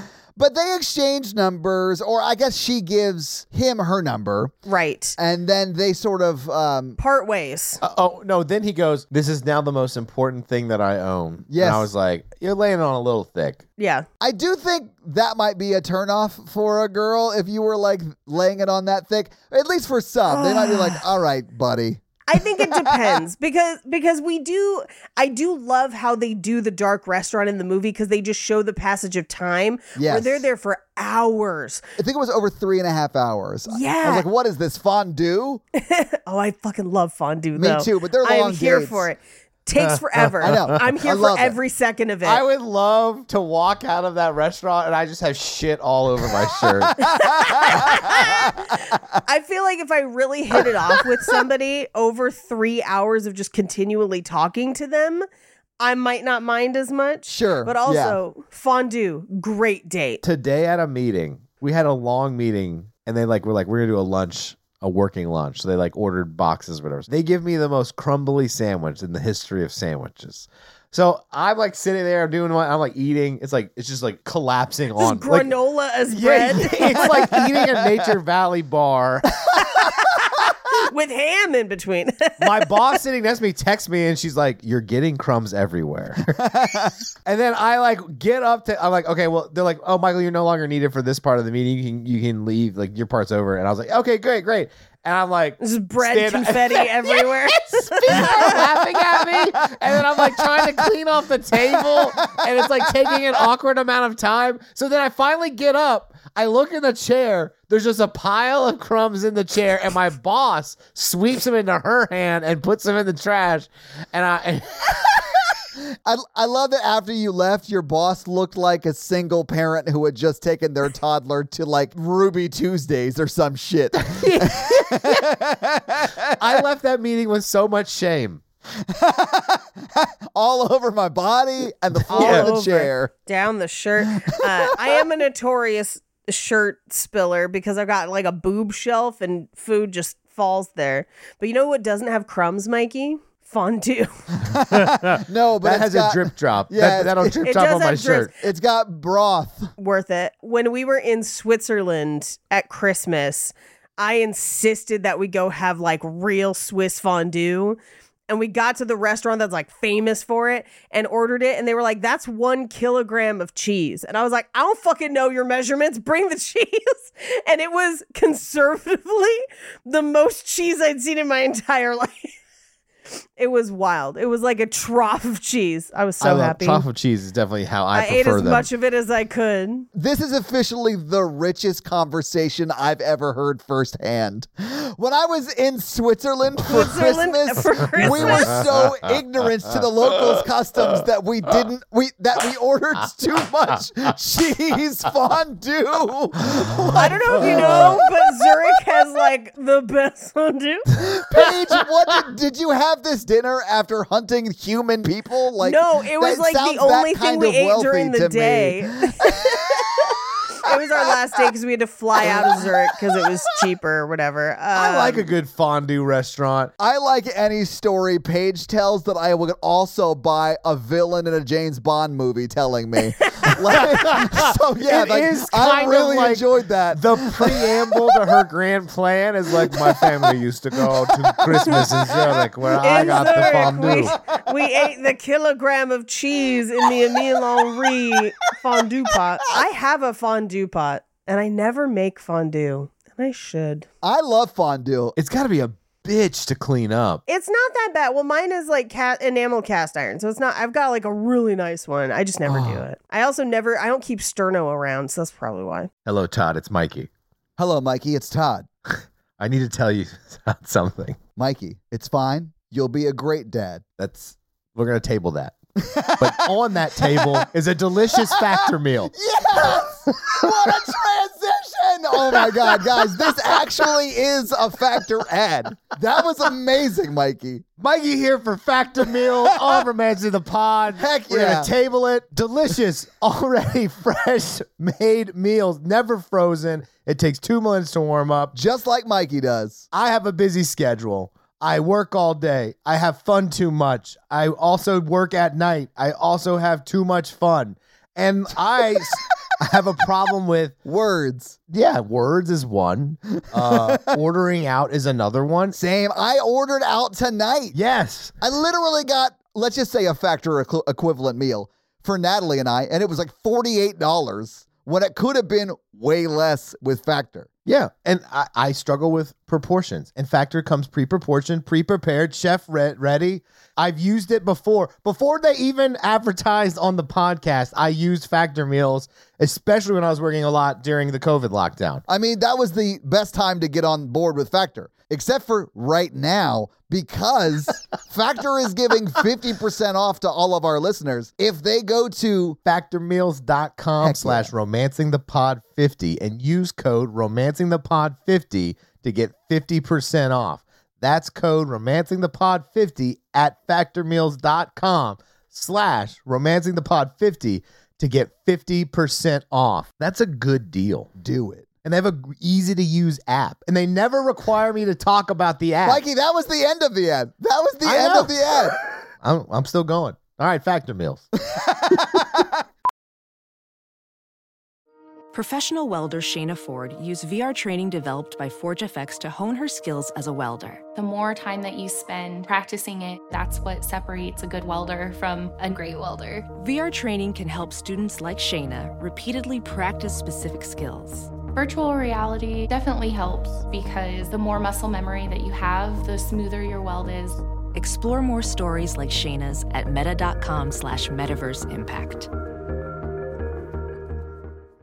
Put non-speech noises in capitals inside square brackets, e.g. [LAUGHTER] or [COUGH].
But they exchange numbers, or I guess she gives him her number, right. and then they sort of, um, Part ways. Uh, oh no! Then he goes. This is now the most important thing that I own. Yes. And I was like, you're laying on a little thick. Yeah. I do think that might be a turnoff for a girl if you were like laying it on that thick. At least for some, they might [SIGHS] be like, all right, buddy. I think it [LAUGHS] depends because because we do I do love how they do the dark restaurant in the movie because they just show the passage of time where Yes. they're there for hours. I think it was over three and a half hours. I- I Yeah. was like, what is [LAUGHS] this, fondue? Oh, I fucking love fondue. Me though. too, but they're I am long here dates. for it. Takes forever. [LAUGHS] I know. I'm here I for love it. every second of it. I would love to walk out of that restaurant and I just have shit all over my shirt. I feel like if I really hit it off [LAUGHS] with somebody over three hours of just continually talking to them, I might not mind as much. Sure, But yeah. also fondue, great date. Today at a meeting, we had a long meeting and they like were like, we're gonna do a lunch, a working lunch. So they like ordered boxes, whatever. They give me the most crumbly sandwich in the history of sandwiches. So I'm like sitting there doing what I'm like eating. It's like it's just like collapsing Just on like, granola [LAUGHS] as Yeah, bread. [LAUGHS] it's like eating a Nature Valley bar. [LAUGHS] with ham in between. [LAUGHS] My boss sitting next to me texts me and she's like, You're getting crumbs everywhere. [LAUGHS] and then I like get up to I'm like, okay, well, they're like, Oh, Michael, you're no longer needed for this part of the meeting. You can you can leave, like your part's over. And I was like, Okay, great, great. And I'm like There's bread [LAUGHS] Stand- confetti everywhere. people are laughing at me. And then I'm like trying to clean off the table. And it's like taking an awkward amount of time. So then I finally get up. I look in the chair. There's just a pile of crumbs in the chair. And my boss sweeps them into her hand and puts them in the trash. And I. and- I, I love that after you left, your boss looked like a single parent who had just taken their toddler to like Ruby Tuesdays or some shit. [LAUGHS] I left that meeting with so much shame. All over my body and the floor All of the over. chair. Down the shirt. Uh, I am a notorious shirt spiller because I've got like a boob shelf and food just falls there. But you know what doesn't have crumbs, Mikey? Fondue. No, but that it's has got, a drip drop. Yeah, that, it's- that'll it drip drop does on my have drips. shirt. It's got broth. Worth it. When we were in Switzerland at Christmas, I insisted that we go have like real Swiss fondue. And we got to the restaurant that's like famous for it and ordered it. And they were like, that's one kilogram of cheese. And I was like, I don't fucking know your measurements. Bring the [LAUGHS] cheese. And it was conservatively the most cheese I'd seen in my entire [LAUGHS] life. It was wild. It was like a trough of cheese. I was so I love happy. truffle cheese is definitely how I, I ate prefer as them. much of it as I could. This is officially the richest conversation I've ever heard firsthand. When I was in Switzerland for, Switzerland Christmas, for Christmas. we were so ignorant to the locals' customs that we didn't we that we ordered too much cheese fondue. I don't know if you [LAUGHS] know, but Zurich has like the best fondue. Paige, what did, did you have this dinner after hunting human people? Like no, it was that like sounds the that only thing kind we of ate wealthy during to the me. [LAUGHS] day. it was our last day because we had to fly out of Zurich because it was cheaper or whatever. Um, I like a good fondue restaurant. I like any story Paige tells that I would also buy a villain in a James Bond movie telling [LAUGHS] me. Like, so yeah, It like, is I kind of really like enjoyed that. the preamble to her grand plan is like my family used to go to Christmas in Zurich where I in got the fondue. Zurich, we, we ate the kilogram of cheese in the Emile Henri fondue pot. I have a fondue pot, and I never make fondue, and I should. I love fondue. It's got to be a bitch to clean up. It's not that bad. Well, mine is like cat enamel cast iron, so it's not. I've got like a really nice one. I just never do it. I also never. I don't keep sterno around, so that's probably why. Hello, Todd. It's Mikey. Hello, Mikey. It's Todd. I need to tell you [LAUGHS] about something. Mikey, it's fine. You'll be a great dad. That's we're gonna table that. but on that table is a delicious factor meal. Yes! what a transition! [LAUGHS] Oh my God, guys, this actually is a factor ad. That was amazing, Mikey. Mikey here for Factor Meal, all from Edge of the Pod. Heck We're yeah. gonna table it. Delicious, already [LAUGHS] fresh made meals, never frozen. It takes two minutes to warm up. Just like Mikey does. I have a busy schedule. I work all day. I have fun too much. I also work at night. I also have too much fun. And I s- have a problem with Words. yeah, words is one. Uh, ordering out is another one. Same. I ordered out tonight. Yes. I literally got, let's just say, a factor equ- equivalent meal for Natalie and I, and it was like $48 when it could have been way less with factor. Yeah. And I, I struggle with proportions. In factor comes pre proportioned, pre prepared, chef re- ready. I've used it before. Before they even advertised on the podcast, I used factor meals, especially when I was working a lot during the COVID lockdown. I mean, that was the best time to get on board with Factor, except for right now, because [LAUGHS] Factor is giving 50% off to all of our listeners. If they go to factormeals.com Heck slash romancing the pod 50 and use code romancing the pod 50 to get 50% off that's code romancing the pod 50 at factormeals.com slash romancing the pod 50 to get 50% off that's a good deal do it. and they have a easy to use app and they never require me to talk about the app Mikey, that was the end of the ad. That was the I end know. of the ad. I'm, I'm still going all right factor meals Professional welder Shayna Ford used VR training developed by ForgeFX to hone her skills as a welder. The more time that you spend practicing it, that's what separates a good welder from a great welder. VR training can help students like Shayna repeatedly practice specific skills. Virtual reality definitely helps because the more muscle memory that you have, the smoother your weld is. Explore more stories like Shayna's at meta.com slash metaverse impact.